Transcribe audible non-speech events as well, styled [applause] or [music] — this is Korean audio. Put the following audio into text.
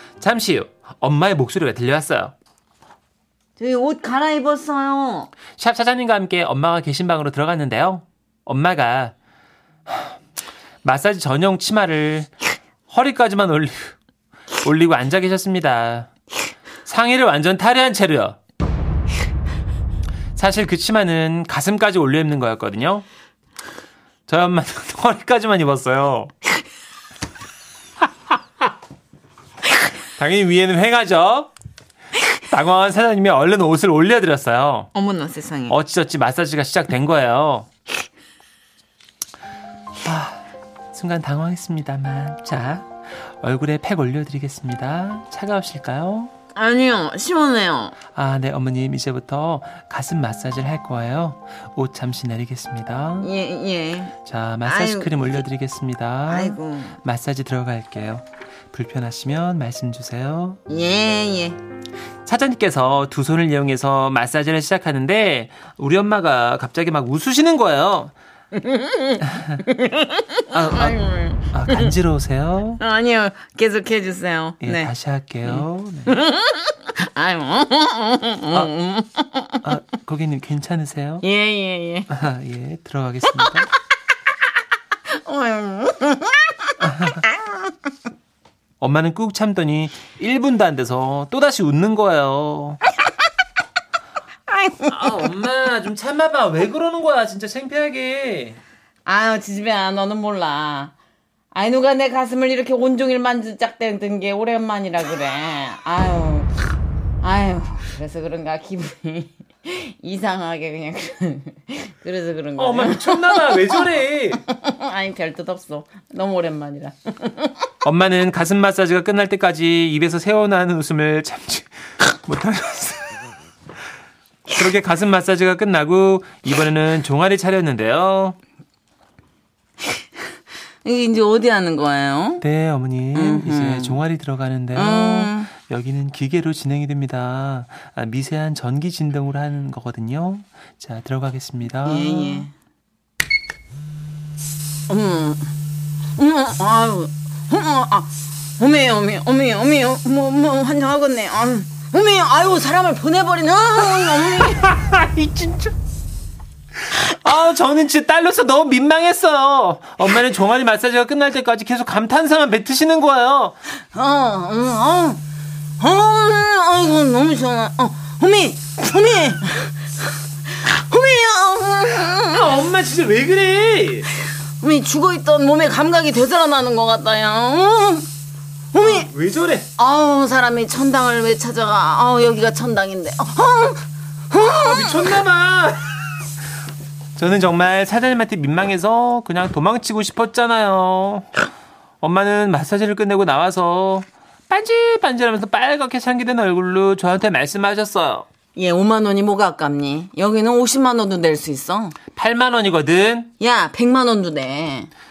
잠시 후 엄마의 목소리가 들려왔어요. 저희 옷 갈아입었어요. 샵 사장님과 함께 엄마가 계신 방으로 들어갔는데요. 엄마가 하, 마사지 전용 치마를 허리까지만 올리, 올리고 앉아 계셨습니다. 상의를 완전 탈의한 채로요. 사실 그 치마는 가슴까지 올려 입는 거였거든요. 저희 엄마는 [laughs] 허리까지만 입었어요. 당연히 위에는 횡하죠. 당황한 사장님이 얼른 옷을 올려드렸어요. 어머나 세상에. 음. 어찌저찌 마사지가 시작된 거예요. 아, 순간 당황했습니다만. 자, 얼굴에 팩 올려드리겠습니다. 차가우실까요? 아니요 시원해요. 아, 네, 어머님, 이제부터 가슴 마사지를 할 거예요. 옷 잠시 내리겠습니다. 예 예. 자, 마사지 아유. 크림 올려드리겠습니다. 아이고. 마사지 들어갈게요. 불편하시면 말씀 주세요. 예 예. 사장님께서 두 손을 이용해서 마사지를 시작하는데 우리 엄마가 갑자기 막 웃으시는 거예요. 아, 아, 아, 간지러우세요? 아니요 계속해 주세요. 예, 네. 다시 할게요. 네. 아유. 아, 고객님 괜찮으세요? 예, 예, 예. 아, 예, 들어가겠습니다. 엄마는 꾹 참더니 1분도 안 돼서 또다시 웃는 거예요. 아이고. 아, 엄마 좀 참아봐. 왜 그러는 거야? 진짜 창피하게. 아유, 지지배야, 너는 몰라. 아이, 누가 내 가슴을 이렇게 온종일 만지작대던 게 오랜만이라 그래. 아유, 아유, 그래서 그런가, 기분이 [laughs] 이상하게 그냥, [laughs] 그런- 그래서 그런가. 어, 엄마 미쳤나봐. 왜 저래? [laughs] 아니, 별 뜻 없어. 너무 오랜만이라. 엄마는 가슴 마사지가 끝날 때까지 입에서 새어나는 웃음을 참지 못하셨어요. 그렇게 가슴 마사지가 끝나고 이번에는 종아리 차렸는데요. 이게 이제 어디 하는 거예요? 네, 어머님. 이제 종아리 들어가는데요. 여기는 기계로 진행이 됩니다. 아, 미세한 전기 진동으로 하는 거거든요. 자, 들어가겠습니다. 예, 예. 어머, 어머, 아유, 어머, 아, 어메, 어메, 어메, 어메, 어머, 어머, 환장하겠네. 아유, 어메, 아유, 사람을 보내버리네. 아유, 어메. 이 진짜. 아, 저는 진짜 딸로서 너무 민망했어요. 엄마는 종아리 마사지가 끝날 때까지 계속 감탄사만 뱉으시는 거예요. 어, 어, 어, 어, 아이고, 너무 시원해. 어, 어메, 어메, 어메, 어, 아, 엄마 진짜 왜 그래? 어메, 죽어있던 몸의 감각이 되살아나는 것 같다요. 어, 어메, 왜 저래? 아우 사람이 천당을 왜 찾아가 아우 여기가 천당인데 어, 어, 미쳤나봐. 저는 정말 사장님한테 민망해서 그냥 도망치고 싶었잖아요. 엄마는 마사지를 끝내고 나와서 반질반질하면서 빨갛게 참기된 얼굴로 저한테 말씀하셨어요. 얘 5만 예, 원이 뭐가 아깝니 여기는 50만 원도 낼 수 있어 8만 원이거든. 야 100만 원도 내